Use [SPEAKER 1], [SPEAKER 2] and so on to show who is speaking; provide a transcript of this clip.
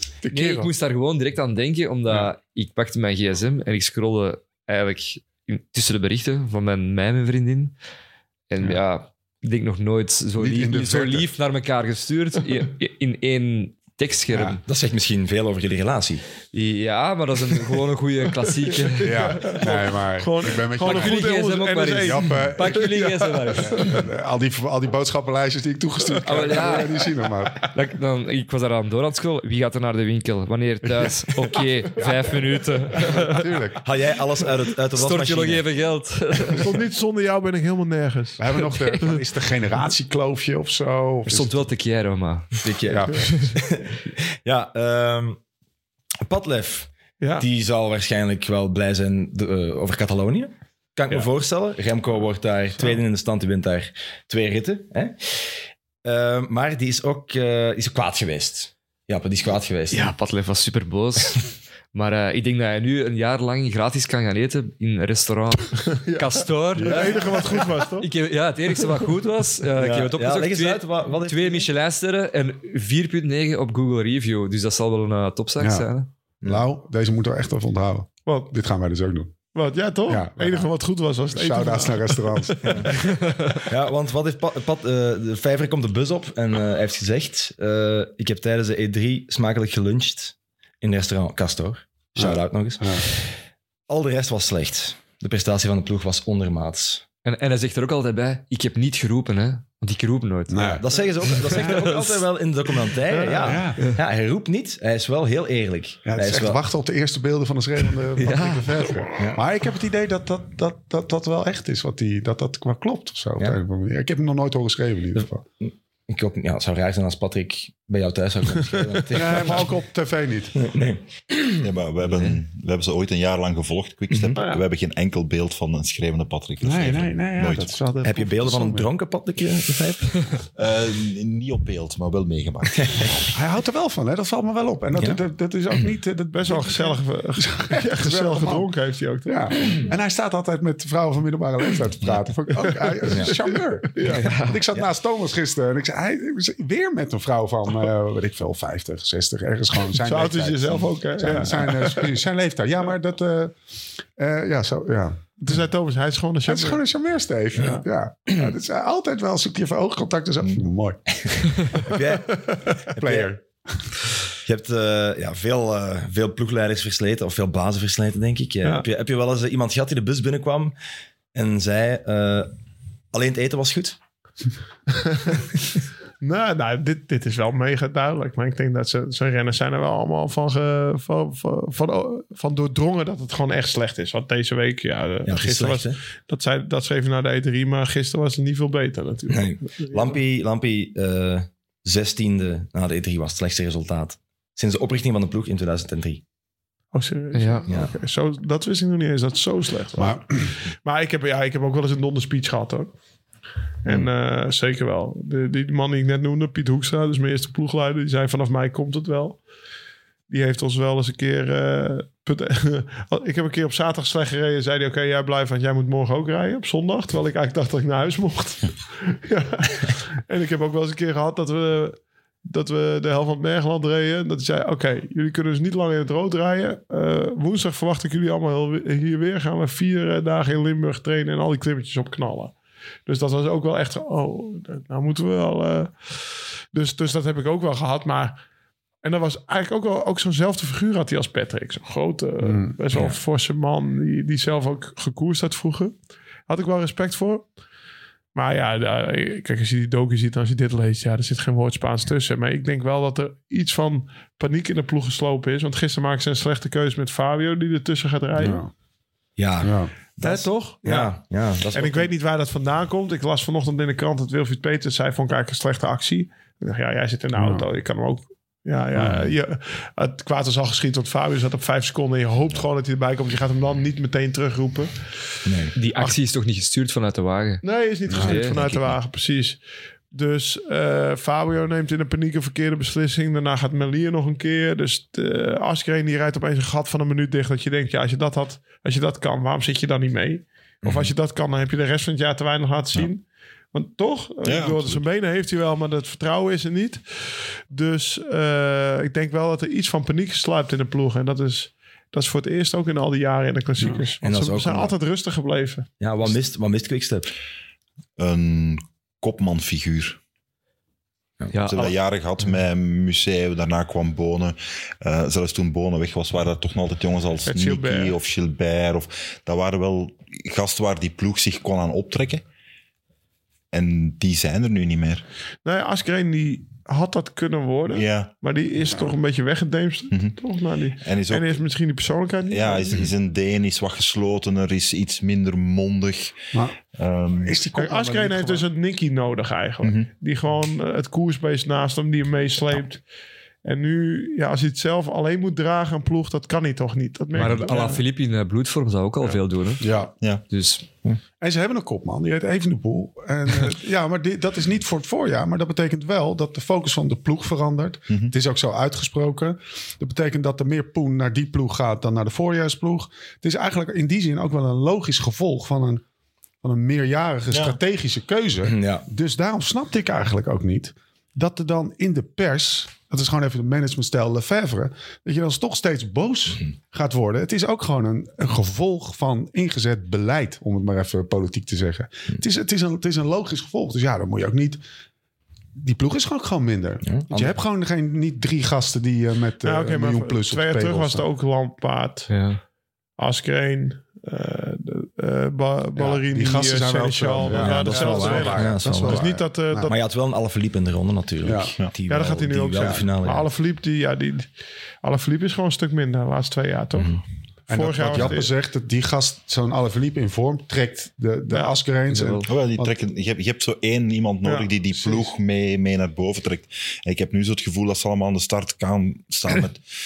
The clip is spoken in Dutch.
[SPEAKER 1] Nee, ik moest daar gewoon direct aan denken, omdat
[SPEAKER 2] Ja.
[SPEAKER 1] ik pakte mijn gsm en ik scrollde eigenlijk tussen de berichten van mijn, mij en mijn vriendin. En
[SPEAKER 2] Ja.
[SPEAKER 1] ja, ik denk nog nooit zo
[SPEAKER 2] de
[SPEAKER 1] lief, zo lief naar elkaar gestuurd in, in één tekstscherm.
[SPEAKER 2] Ja.
[SPEAKER 1] Ja.
[SPEAKER 3] dat zegt misschien veel over jullie relatie.
[SPEAKER 1] maar dat is een, gewoon een goede klassieke.
[SPEAKER 2] Ja, nee, maar
[SPEAKER 4] Gewoon-
[SPEAKER 2] ik ben met
[SPEAKER 4] gewoon
[SPEAKER 2] je.
[SPEAKER 4] een
[SPEAKER 1] jullie
[SPEAKER 4] goed
[SPEAKER 1] gsm ook maar
[SPEAKER 4] NSE.
[SPEAKER 1] eens. Pak jullie gsm maar eens.
[SPEAKER 2] al, die, al die boodschappenlijstjes die ik toegestuurd
[SPEAKER 1] Oh,
[SPEAKER 2] krijg,
[SPEAKER 1] ja.
[SPEAKER 2] ja. die zien we maar.
[SPEAKER 1] Dan, dan, ik was daar aan door aan het scrollen. Wie gaat er naar de winkel? Wanneer thuis? Oké, vijf minuten.
[SPEAKER 2] Natuurlijk.
[SPEAKER 3] Haal jij alles uit, het, uit de
[SPEAKER 1] Stort je nog
[SPEAKER 3] wasmachine?
[SPEAKER 1] even geld?
[SPEAKER 4] Stond niet zonder jou ben ik helemaal nergens.
[SPEAKER 2] We hebben nog de, is het een generatiekloofje of zo? Of
[SPEAKER 1] Er stond wel te maar...
[SPEAKER 2] Het- ja,
[SPEAKER 3] Ja, ehm Padlef,
[SPEAKER 4] Ja.
[SPEAKER 3] die zal waarschijnlijk wel blij zijn de- eh, over Catalonië. Kan ik me voorstellen. Remco wordt daar tweede in de stand, die wint daar twee ritten. Hè? Ehm, maar die is ook eh, is ook kwaad geweest. Ja, die is kwaad geweest.
[SPEAKER 1] Ja, Padlef was super boos. maar eh, ik denk dat hij nu een jaar lang gratis kan gaan eten in restaurant Castor.
[SPEAKER 4] Het enige wat goed was, toch?
[SPEAKER 1] Ik heb, ja, het enigste wat goed was, eh, ik heb het
[SPEAKER 3] ja,
[SPEAKER 1] opgezocht,
[SPEAKER 3] leg eens
[SPEAKER 1] twee,
[SPEAKER 3] uit. Wat, wat heeft-
[SPEAKER 1] twee Michelinsterren en 4.9 op Google Review. Dus dat zal wel een uh, topzaak
[SPEAKER 2] Ja.
[SPEAKER 1] zijn. hè?
[SPEAKER 2] Lau, deze moeten we echt even onthouden.
[SPEAKER 4] Wat?
[SPEAKER 2] Dit gaan wij dus ook doen.
[SPEAKER 4] Wat? Ja, toch?
[SPEAKER 2] Ja.
[SPEAKER 4] Het enige wat goed was, was het eten.
[SPEAKER 2] Shout-outs naar restaurants.
[SPEAKER 3] Ja, want wat heeft Pat, Pat, eh, de vijver komt de bus op en eh, hij heeft gezegd: eh, Ik heb tijdens de E3 smakelijk geluncht in restaurant Castor. Shout-out nog eens.
[SPEAKER 2] Ja.
[SPEAKER 3] Al de rest was slecht. De prestatie van de ploeg was ondermaats.
[SPEAKER 1] En, en hij zegt er ook altijd bij, ik heb niet geroepen. Hè. Want ik roep nooit.
[SPEAKER 2] Nee.
[SPEAKER 3] Dat zeggen ze ook, dat zeggen ze ook altijd wel in de documentaire. Ja.
[SPEAKER 2] Ja.
[SPEAKER 3] Ja. hij roept niet. Hij is wel heel eerlijk.
[SPEAKER 2] Ja,
[SPEAKER 3] hij
[SPEAKER 2] is echt
[SPEAKER 3] wel...
[SPEAKER 2] wachten op de eerste beelden van de schreeuwende Patrick Lefevre. Maar ik heb het idee dat dat, dat, dat, dat wel echt is. Wat die, dat dat klopt of zo.
[SPEAKER 3] Ja.
[SPEAKER 2] de. Ik heb hem nog nooit horen schreeuwen in ieder geval.
[SPEAKER 3] Ik ook, ja, het zou raar zijn als Patrick bij jou thuis zou komen. schreeuwen.
[SPEAKER 2] Ja, maar ook op tv niet.
[SPEAKER 3] nee.
[SPEAKER 5] Ja, maar we, hebben, we hebben ze ooit een jaar lang gevolgd, Quickstep.
[SPEAKER 4] Mhm.
[SPEAKER 5] We hebben geen enkel beeld van een schreeuwende Patrick Lefevre.
[SPEAKER 2] Ja,
[SPEAKER 5] Nooit.
[SPEAKER 2] dat is wel de-
[SPEAKER 3] Heb je beelden van een dronken Patrick Lefevre?
[SPEAKER 5] Eh, niet op beeld, maar wel meegemaakt.
[SPEAKER 2] Hij houdt er wel van, hè? dat valt me wel op. En dat,
[SPEAKER 3] Ja?
[SPEAKER 2] dat, dat is ook niet... eh, Dat
[SPEAKER 4] Best wel gezellig, gezellig gedronken heeft hij ook.
[SPEAKER 2] Ja. En hij staat altijd met vrouwen van middelbare leeftijd te praten. Vond ik ook, hij is een charmeur. Want Ik zat naast Thomas gisteren en ik zei, hij, weer met een vrouw van, eh weet ik veel, 50, 60, ergens gewoon zijn
[SPEAKER 4] Zo oud is
[SPEAKER 2] leeftijd.
[SPEAKER 4] je zelf ook, hè?
[SPEAKER 2] Zijn,
[SPEAKER 4] Ja.
[SPEAKER 2] zijn, eh, zijn leeftijd. Ja, maar dat... eh, eh, ja, zo, ja.
[SPEAKER 4] Toen zei Thomas, hij is gewoon een
[SPEAKER 2] Het is gewoon een charmeur, Steve. Ja. Ja. Ja, dat is altijd wel, zoek je even oogcontact. en zo. Mooi.
[SPEAKER 3] Heb jij,
[SPEAKER 2] Player.
[SPEAKER 3] je hebt eh, ja, veel, eh, veel ploegleiders versleten, of veel bazen versleten, denk ik.
[SPEAKER 4] Ja.
[SPEAKER 3] Heb, je, heb je wel eens iemand gehad die de bus binnenkwam en zei... eh, alleen het eten was goed?
[SPEAKER 4] Nou, nou dit, dit is wel mega duidelijk. Maar ik denk dat ze, zijn renners zijn er wel allemaal van, ge, van, van, van, van doordrongen dat het gewoon echt slecht is. Want deze week, ja,
[SPEAKER 3] is
[SPEAKER 4] gisteren
[SPEAKER 3] slecht,
[SPEAKER 4] was,
[SPEAKER 3] hè?
[SPEAKER 4] dat, zei, dat schreef je naar de E3, maar gisteren was het niet veel beter natuurlijk.
[SPEAKER 3] Nee. Lampie, Lampie eh, zestiende na de E3 was het slechtste resultaat. Sinds de oprichting van de ploeg in 2003.
[SPEAKER 4] Oh, serieus?
[SPEAKER 1] Ja.
[SPEAKER 4] Zo, dat wist ik nog niet eens, dat het zo slecht was. Maar,
[SPEAKER 2] Maar
[SPEAKER 4] ik, heb, ja, ik heb ook wel eens een donder speech gehad hoor. En eh, zeker wel. De, die man die ik net noemde, Piet Hoekstra, dus mijn eerste ploegleider, die zei vanaf mij komt het wel. Die heeft ons wel eens een keer... eh, put- ik heb een keer op zaterdag slecht gereden. Zei hij, oké, jij blijft, want jij moet morgen ook rijden op zondag. Terwijl ik eigenlijk dacht dat ik naar huis mocht. ja. En ik heb ook wel eens een keer gehad dat we, dat we de helft van het Bergland reden. Dat hij zei, oké, jullie kunnen dus niet lang in het rood rijden. Eh, woensdag verwacht ik jullie allemaal hier weer. Gaan we vier dagen in Limburg trainen en al die klimmetjes op knallen. Dus dat was ook wel echt, zo, oh, nou moeten we wel... eh, dus, dus dat heb ik ook wel gehad, maar... En dat was eigenlijk ook wel ook zo'nzelfde figuur had hij als Patrick. Zo'n grote, eh,
[SPEAKER 2] Mm,
[SPEAKER 4] best wel
[SPEAKER 3] ja.
[SPEAKER 4] forse man die, die zelf ook gekoerst had vroeger. Had ik wel respect voor. Maar ja, daar- kijk, als je die docu ziet, als je dit leest, ja, er zit geen woord Spaans tussen. Maar ik denk wel dat er iets van paniek in de ploeg geslopen is. Want gisteren maakten ze een slechte keuze met Fabio, die ertussen gaat rijden.
[SPEAKER 2] ja.
[SPEAKER 3] Ja,
[SPEAKER 2] Ja.
[SPEAKER 4] Hè, toch?
[SPEAKER 3] ja, ja. dat is
[SPEAKER 4] En ik weet niet waar dat vandaan komt. Ik las vanochtend in de krant dat Wilfried Peters zei... vond ik eigenlijk een slechte actie. Ik dacht, ja, jij zit in de
[SPEAKER 2] Ja.
[SPEAKER 4] auto. Je kan hem ook... Ja, ja, je, het kwaad was al geschiet, want Fabio zat op vijf seconden. En je hoopt gewoon dat hij erbij komt. Je gaat hem dan niet meteen terugroepen.
[SPEAKER 3] Nee.
[SPEAKER 1] Die actie is toch niet gestuurd vanuit de wagen?
[SPEAKER 4] Nee, is niet gestuurd
[SPEAKER 1] Nee,
[SPEAKER 4] vanuit de
[SPEAKER 5] ik
[SPEAKER 4] wagen, precies. Dus eh, Fabio neemt in een paniek een verkeerde beslissing. Daarna gaat Melier nog een keer. Dus uh, Askreen die rijdt opeens een gat van een minuut dicht. Dat je denkt, ja, als je dat, had, als je dat kan, waarom zit je dan niet mee? Of als je dat kan, dan heb je de rest van het jaar te weinig laten zien. Want toch,
[SPEAKER 5] Ja,
[SPEAKER 4] ja, door zijn benen heeft hij wel, maar dat vertrouwen is er niet. Dus uh, ik denk wel dat er iets van paniek sluipt in de ploeg. En dat is, dat is voor het eerst ook in al die jaren in de klassiekers. Ja.
[SPEAKER 3] En
[SPEAKER 4] ze zijn
[SPEAKER 3] een-
[SPEAKER 4] altijd rustig gebleven.
[SPEAKER 3] Ja, wat mist, wat mist Quickstep?
[SPEAKER 5] Een kopmanfiguur.
[SPEAKER 1] Ja,
[SPEAKER 5] Ze hebben dat
[SPEAKER 1] al-
[SPEAKER 5] jaren gehad met Museeuw, daarna kwam Bonen. Eh, zelfs toen Bonen weg was, waren er toch nog altijd jongens als Nicky
[SPEAKER 4] Gilbert.
[SPEAKER 5] of Gilbert. Of, dat waren wel gasten waar die ploeg zich kon aan optrekken. En die zijn er nu niet meer.
[SPEAKER 4] Nee, Askreen die had dat kunnen worden.
[SPEAKER 5] Ja,
[SPEAKER 4] Maar die is toch een beetje weggedemst.
[SPEAKER 5] Mhm.
[SPEAKER 4] Toch? Nou, die,
[SPEAKER 5] en is ook...
[SPEAKER 4] en is misschien die persoonlijkheid niet.
[SPEAKER 5] ja, is, is een Deen, is wat geslotener, is iets minder mondig.
[SPEAKER 2] Maar
[SPEAKER 5] Ehm,
[SPEAKER 2] is die
[SPEAKER 4] Kijk, heeft
[SPEAKER 2] gewoon-
[SPEAKER 4] dus een Nicky nodig eigenlijk.
[SPEAKER 5] Mhm.
[SPEAKER 4] Die gewoon eh, het koersbeest naast hem, die hem meesleept. En nu, ja, als hij het zelf alleen moet dragen, een ploeg, dat kan hij toch niet. Dat
[SPEAKER 1] Maar
[SPEAKER 4] ik
[SPEAKER 1] een
[SPEAKER 4] wel.
[SPEAKER 1] Alaphilippe in eh, bloedvorm zou ook al veel doen. Hè?
[SPEAKER 2] Ja,
[SPEAKER 1] Dus
[SPEAKER 2] en ze hebben een kopman, die heet Evenepoel. En eh, ja, maar die, dat is niet voor het voorjaar. Maar dat betekent wel dat de focus van de ploeg verandert.
[SPEAKER 5] Mhm.
[SPEAKER 2] Het is ook zo uitgesproken. Dat betekent dat er meer poen naar die ploeg gaat dan naar de voorjaarsploeg. Het is eigenlijk in die zin ook wel een logisch gevolg van een, van een meerjarige
[SPEAKER 5] Ja.
[SPEAKER 2] strategische keuze.
[SPEAKER 3] Ja,
[SPEAKER 2] Dus daarom snapte ik eigenlijk ook niet dat er dan in de pers, dat is gewoon even de managementstijl Lefebvre, dat je dan toch steeds boos gaat worden. Het is ook gewoon een, een gevolg van ingezet beleid, om het maar even politiek te zeggen. Het, is, het, is een, het is een logisch gevolg. Dus ja, dan moet je ook niet. Die ploeg is gewoon, gewoon minder. Want je hebt gewoon geen, niet drie gasten die eh, met eh
[SPEAKER 4] Ja, maar
[SPEAKER 2] miljoen plus
[SPEAKER 4] twee jaar terug was het ook Lampaard,
[SPEAKER 1] ja.
[SPEAKER 4] Askreen, eh, eh, eh, ba- Ballerini,
[SPEAKER 2] die gasten
[SPEAKER 4] eh,
[SPEAKER 2] zijn wel.
[SPEAKER 4] Ja,
[SPEAKER 3] dat is wel
[SPEAKER 4] datzelfde
[SPEAKER 3] waar. Ja, dat is
[SPEAKER 2] Dat is
[SPEAKER 3] wel
[SPEAKER 2] wel
[SPEAKER 4] Dus
[SPEAKER 3] waar.
[SPEAKER 4] niet dat... eh, dat
[SPEAKER 3] Maar je had wel een Alaphilippe in de ronde natuurlijk.
[SPEAKER 2] Ja.
[SPEAKER 3] Die
[SPEAKER 4] ja, dat gaat hij nu ook zijn.
[SPEAKER 3] finale
[SPEAKER 4] Maar
[SPEAKER 3] haalde.
[SPEAKER 4] Alaphilippe, die, ja, die, Alaphilippe is gewoon een stuk minder de laatste twee jaar, toch?
[SPEAKER 3] Mhm.
[SPEAKER 2] En dat,
[SPEAKER 4] Vorig jaar
[SPEAKER 2] wat Jappe
[SPEAKER 4] het-
[SPEAKER 2] zegt, dat die gast, zo'n Alaphilippe in vorm, trekt de, de
[SPEAKER 4] Ja.
[SPEAKER 2] En.
[SPEAKER 5] Oh, die trekken, je, hebt, je hebt zo één iemand nodig
[SPEAKER 2] Ja,
[SPEAKER 5] die die
[SPEAKER 2] precies.
[SPEAKER 5] ploeg mee, mee naar boven trekt. En ik heb nu zo het gevoel dat ze allemaal aan de start kan staan met...